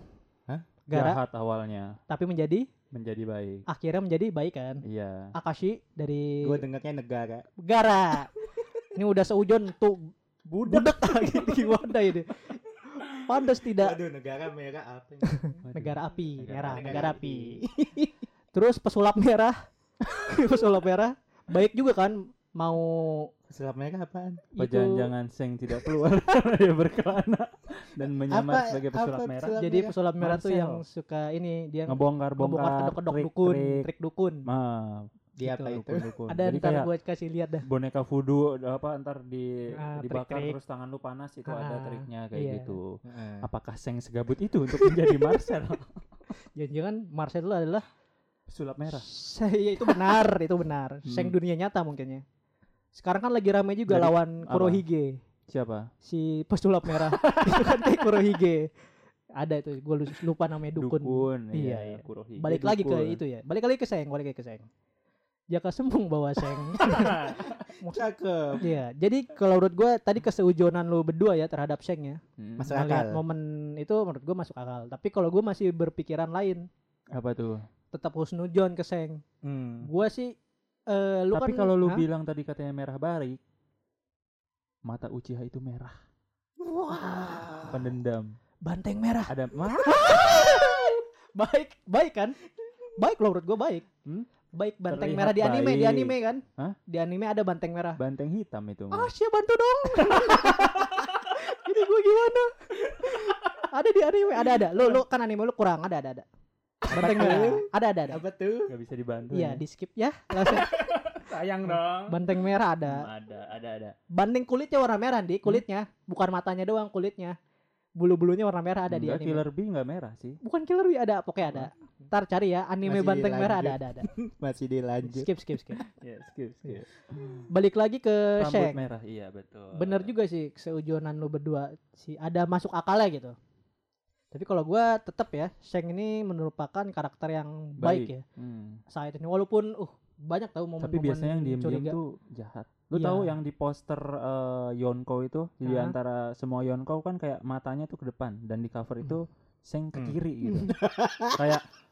Hah? Gara Jahat awalnya tapi menjadi menjadi baik. akhirnya menjadi baik kan. Iya. Akashi dari gue dengarnya negara Gara. ini udah seujon tuh budak lagi gimana ini. Pandas tidak Waduh negara merah apa ini? Waduh. negara api Negara merah api. negara api terus pesulap merah pesulap merah baik juga kan mau Pesulap merah apaan? Apa itu Oh, jangan-jangan Seng tidak keluar karena dia berkelana dan menyamar Apa- sebagai apa pesulap merah? pesulap jadi merah? pesulap merah tuh Marcel. yang suka ini dia Ngebongkar ngebongkar bongkar kedok-kedok dukun trik dukun Maaf, Dia Gitu, apa itu? dukun-dukun. ada Jadi ntar kayak gue kasih lihat dah boneka voodoo apa ntar di Ah, dibakar trik-trik. terus tangan lu panas itu ada Ah, triknya kayak iya. gitu. Heeh. Apakah Seng segabut itu untuk menjadi Marcel jangan-jangan Marcel itu adalah sulap merah? saya itu benar itu benar Hmm. seng dunia nyata mungkinnya sekarang kan lagi rame juga Jadi, lawan apa? Kurohige Siapa? si pesulap merah itu kan kayak Kurohige ada itu gue lupa namanya Iya, Dukun. iya, iya. Kurohige balik lagi ke dukun. itu ya balik lagi ke Seng balik lagi ke Seng Jaka sembung bawa Seng Cakep. Iya jadi kalau menurut gue tadi keseujonan lo berdua ya terhadap Seng ya Hmm, Masuk melihat akal. momen itu menurut gue masuk akal tapi kalau gue masih berpikiran lain Apa tuh? tetap husnujon ke Seng Hmm. gue sih eh lu Tapi kan kalau lu Hah? bilang tadi katanya merah barik, mata Uchiha itu merah. Wah, Pendendam. banteng merah Ada ma baik baik kan baik loh menurut gue baik Hmm? baik banteng Terlihat merah di anime di baik. anime kan Hah? di anime ada banteng merah banteng hitam itu. Ah, siap bantu dong. Ini gue gimana? ada di anime, ada ada. Lo lo kan anime lu kurang, ada ada ada. Banteng tuh? merah. Ada ada ada. Apa tuh? Gak bisa dibantu. Iya, ya. di skip ya. Langsung sayang dong. banteng merah ada. Hmm, ada, ada, ada. Banteng kulitnya warna merah, Di, kulitnya, bukan matanya doang kulitnya. Bulu-bulunya warna merah ada di Enggak, anime. Killer Bee nggak merah sih. Bukan killer Bee, ada, pokoknya ada. Ntar cari ya, anime Masih banteng merah ada lanjut. ada ada. Masih dilanjut. Skip skip skip. Ya, skip, skip. Balik lagi ke Rambut Shaq. merah, iya betul. Eh, Bener juga sih seujonan lu berdua sih ada masuk akalnya gitu. Tapi kalau gua tetap ya, Sheng ini merupakan karakter yang baik, Baik. ya Hmm. saat ini. Walaupun uh banyak tahu momen-momen Tapi biasanya yang diem-diem curiga. tuh jahat. Lu Iya. tahu yang di poster eh, Yonko itu di Hah? antara semua Yonko kan kayak matanya tuh ke depan dan di cover itu Seng ke Hmm. kiri gitu. kayak